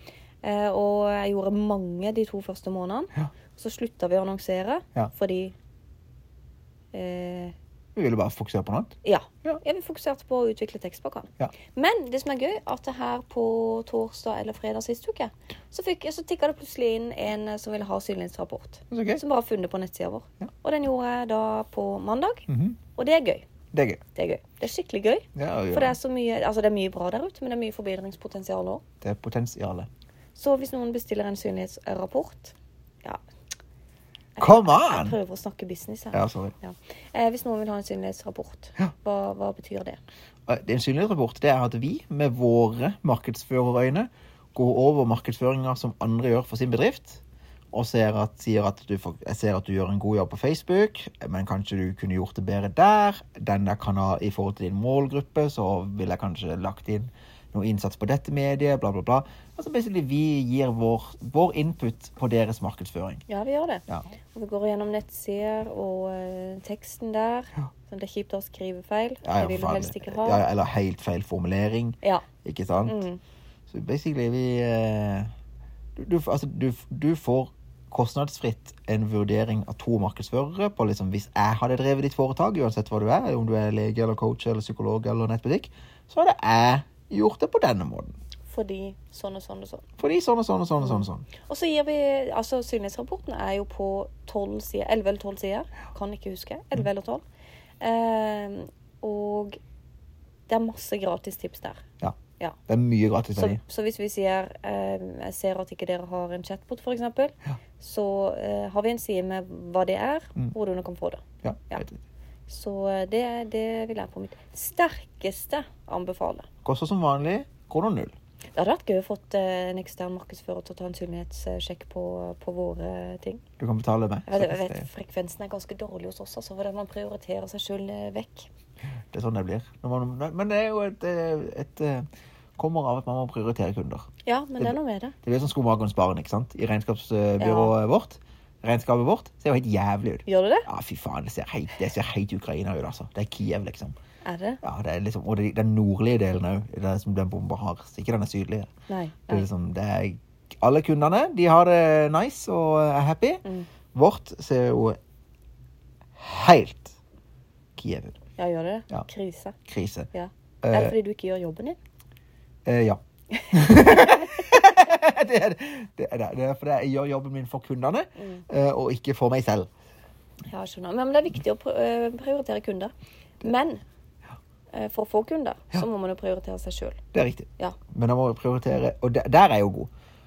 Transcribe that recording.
Eh, og jeg gjorde mange de to første månedene. Ja. Så slutta vi å annonsere Ja. fordi eh, Vi ville bare fokusere på noe annet. Ja. Ja. Jeg vil fokuserte på å utvikle tekstpakkene. Ja. Men det som er gøy, at det her på torsdag eller fredag sist uke, så, fikk, så tikka det plutselig inn en eh, som ville ha synlighetsrapport. Det er så gøy. Som bare har funnet på nettsida vår. Ja. Og den gjorde jeg da på mandag. Mhm. Og det er gøy. Det er gøy. Det er gøy. Det er skikkelig gøy. Ja, ja. For det er så mye Altså, det er mye bra der ute, men det er mye forbedringspotensial òg. det er potensialet. Så hvis noen bestiller en synlighetsrapport Ja, Come on! prøver å snakke business her. Ja, sorry. Ja. Eh, hvis noen vil ha en synlighetsrapport, Ja. hva, hva betyr det? Eh, Det er en synlig rapport. Det er at vi med våre markedsførerøyne går over markedsføringer som andre gjør for sin bedrift, og ser at, sier at du, får- jeg ser at du gjør en god jobb på Facebook, men kanskje du kunne gjort det bedre der. Den der kan ha i forhold til din målgruppe, så vil jeg kanskje lagt inn noe innsats på dette mediet, bla, bla, bla. Altså basically vi gir vår, vår input på deres markedsføring. Ja, vi gjør det. Ja. Og vi går gjennom nettsider og eh, teksten der. Sånn, det er kjipt å skrive feil. Ja, ja, det vil du forferdelig. helst ikke ha. Ja, eller helt feil formulering. Ja. Ikke sant? Mm. Så basically vi eh, du, du, altså, du, du får kostnadsfritt en vurdering av to markedsførere på liksom hvis jeg hadde drevet ditt foretak, uansett hva du er, om du er lege eller coach eller psykolog eller nettbutikk, så hadde jeg gjort det på denne måten. Fordi sånn og sånn og sånn. Fordi sånn og sånn og sånn og sånn. Og sånn. Og så gir vi Altså, synlighetsrapporten er jo på 12 sider. 11 eller 12 sider. Kan ikke huske. 11 eller 12. Eh, og det er masse gratis tips der. Ja. Ja. Det er mye gratis Så, verdi. så hvis vi sier eh, Jeg ser at ikke dere har en chatbot, f.eks., Ja. så eh, har vi en side med hva det er, Mm. hvor du kan få det. Ja, ja. vet du. Så eh, det, det vil jeg på mitt sterkeste anbefale. Koster som vanlig kroner null. Det hadde vært gøy å fått eh, en ekstern markedsfører til å ta en synlighetssjekk på, på våre ting. Du kan betale med. Jeg vet, jeg Det, vet Frekvensen er ganske dårlig hos oss, altså, fordi man prioriterer seg sjøl vekk. det er sånn det blir. Når man, men det er jo et, eh, et eh, Kommer av at man må prioritere kunder. Ja, men det er noe med det. Det blir sånn skomakerens barn ikke sant? i regnskapsbyrået vårt. Regnskapet vårt ser jo helt jævlig ut. Gjør du det? Ja, fy faen, det ser helt, det ser helt Ukraina ut, altså. Det er Kiev, liksom. Er det? Ja, det er liksom og det, den nordlige delen òg, den som den bomba har. Så Ikke den sydlige. Nei. Det er nei. liksom, det er, alle kundene de har det nice og er happy. Mm. Vårt ser jo helt Kiev ut. Ja, gjør det det? Ja. Krise. Krise. Ja. Eh, Er det fordi du ikke gjør jobben din? Eh, ja. det er det. Det er det. det er fordi jeg gjør jobben min for kundene, Mm. eh, og ikke for meg selv. Ja, jeg skjønner. Men, men det er viktig å pr- eh, prioritere kunder. Men eh, for å få kunder, så må man jo prioritere seg sjøl. Det er riktig. Ja. Men da må vi prioritere Og der, der er jeg jo god.